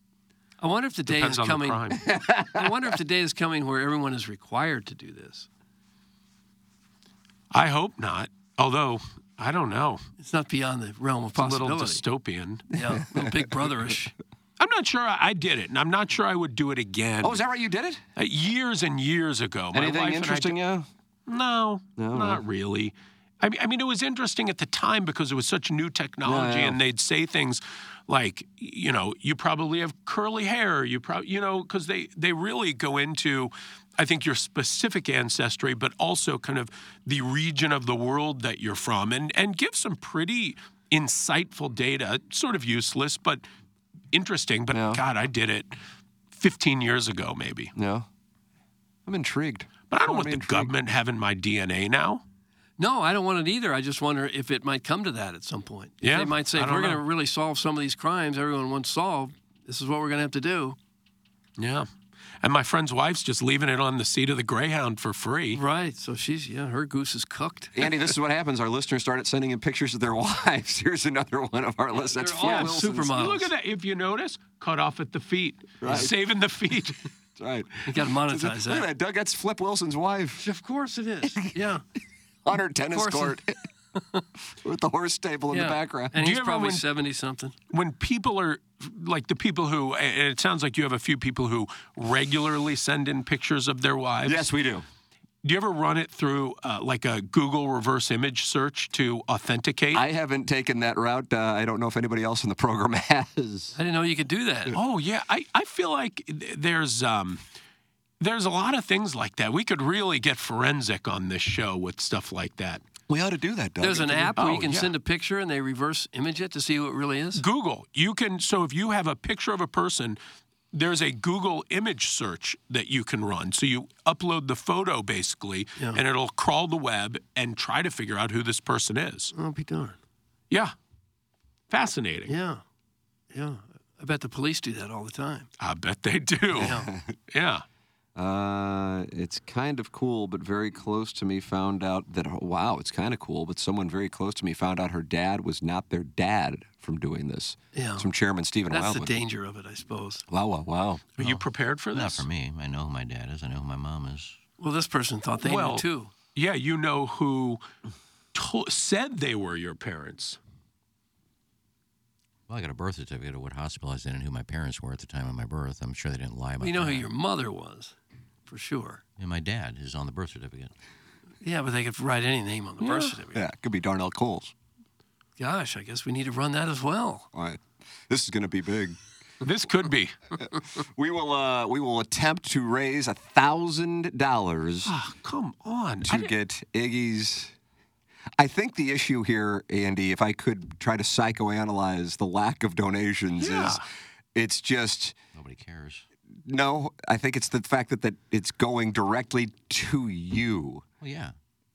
I wonder if the day Depends is on the coming. crime. I wonder if the day is coming where everyone is required to do this. I hope not. Although I don't know. It's not beyond the realm of It's a little possibility. dystopian. Yeah, a little Big Brotherish. I'm not sure I I did it, and I'm not sure I would do it again. Oh, is that right? You did it? Uh, years and years ago. Oh, My Anything wife and I interesting, did- yeah? No, No, not no. really. I mean, I mean, it was interesting at the time because it was such new technology, Yeah. and they'd say things like, you know, you probably have curly hair. You probably, you know, because they they really go into, I think, your specific ancestry, but also kind of the region of the world that you're from, and and give some pretty insightful data. Sort of useless, but interesting. But God, I did it 15 years ago, maybe. No, I'm intrigued. But I don't want the government having my DNA now. No, I don't want it either. I just wonder if it might come to that at some point. If Yeah, they might say I if don't we're going to know. really solve some of these crimes everyone wants solved. This is what we're going to have to do. Yeah. And my friend's wife's just leaving it on the seat of the Greyhound for free. Right. So she's, yeah, her goose is cooked. Andy, this is what happens. Our listeners started sending in pictures of their wives. Here's another one of our listeners. That's Flip Wilson's. Look at that. If you notice, cut off at the feet. Right. Saving the feet. That's right. You got to monetize Look at that. that, Doug. That's Flip Wilson's wife Of course it is. Yeah. on her tennis course it- court with the horse stable in Yeah. the background. And Do he's you ever probably when- 70 something. When people are like the people who, and it sounds like you have a few people who regularly send in pictures of their wives. Yes, we do. Do you ever run it through uh, like a Google reverse image search to authenticate? I haven't taken that route. Uh, I don't know if anybody else in the program has. I didn't know you could do that. Oh yeah, I, I feel like th- there's um there's a lot of things like that. We could really get forensic on this show with stuff like that. Oh, We ought to do that, Doug. Oh, There's an app where you can yeah. send a picture and they reverse image it to see who it really is. Google. You can so if you have a picture of a person, there's a Google image search that you can run. So you upload the photo basically, Yeah. and it'll crawl the web and try to figure out who this person is. I'll Oh, be darned. Yeah, fascinating. Yeah. Yeah. I bet the police do that all the time. I bet they do. Yeah. yeah. Uh, it's kind of cool, but very close to me found out that wow, it's kind of cool, but someone very close to me found out her dad was not their dad from doing this. Yeah. It's from Chairman Stephen That's Wildman. the danger of it, I suppose. Wow, wow, wow. Are you prepared for Not this? for me. I know who my dad is. I know who my mom is. Well, this person thought they well, knew too. Yeah, you know who to- said they were your parents. Well, I got a birth certificate of what hospital I was in and who my parents were at the time of my birth. I'm sure they didn't lie about You know that. who your mother was, for sure. And my dad is on the birth certificate. Yeah, but they could write any name on the birth certificate. Yeah, it could be Darnell Coles. Gosh, I guess we need to run that as well. All right. This is going to be big. This could be. We will uh, we will attempt to raise a thousand dollars Ah, come on. I to didn't- get Iggy's. I think the issue here, Andy, if I could try to psychoanalyze the lack of donations, Yeah. is it's just Nobody cares. no. I think it's the fact that, that it's going directly to you. Well, yeah.